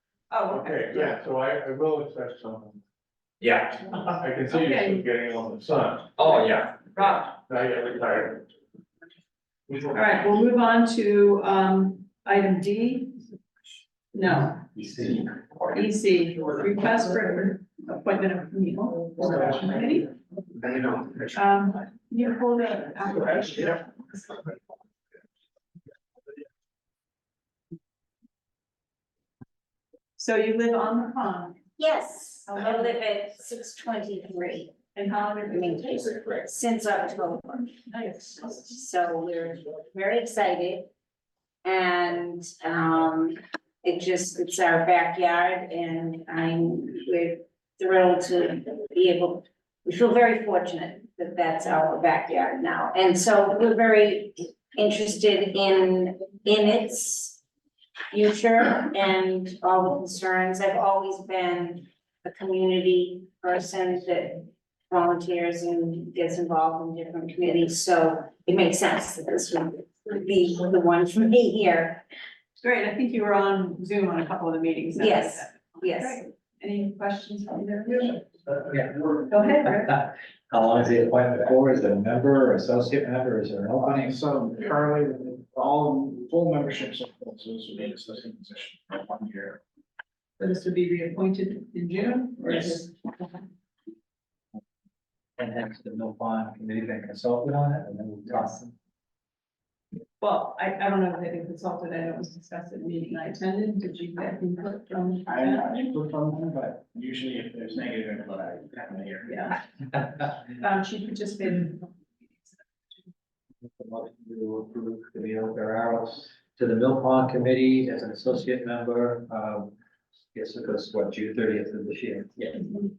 Oh, okay. Okay, yeah, so I, I will expect someone. Yeah, I can see Okay. you getting along with the sun, oh, yeah, Rob. now you're retired. All right, we'll move on to, um, item D. No, EC, request for appointment of Neil. Committee. Then you know. Um, can you pull the application. So you live on the pond, Yes, Oh, I wow. live at six twenty-three and how long have you been here? since October, Nice. so we're very excited. And, um, it just, it's our backyard and I'm, we're thrilled to be able, we feel very fortunate that that's our backyard now. And so we're very interested in, in its future and all the concerns. I've always been a community person that volunteers and gets involved in different committees, so it makes sense that this would be the one for me here. Great, I think you were on Zoom on a couple of the meetings. that we Yes, had. yes. Great. Any questions from either of you? Yeah. Go ahead, Rick. How long is the appointment for? Is it a member or associate member? Is there an Funny, opening? so currently, all full memberships of councils would be in associate position for one year. So this would be reappointed in June? or is Yes. it- And has the Mill Pond Committee been consulted on it? And then we'll talk. Well, I, I don't know if they've been consulted, I know it was discussed at a meeting I attended, did you get input from? I am not input from them, but usually if there's negative input, I have an ear. Yeah, um, she participated. in a couple of meetings. To approve Camille Guerrero to the Mill Pond Committee as an associate member. Um, guess it goes, what, June thirtieth of this year? Yeah.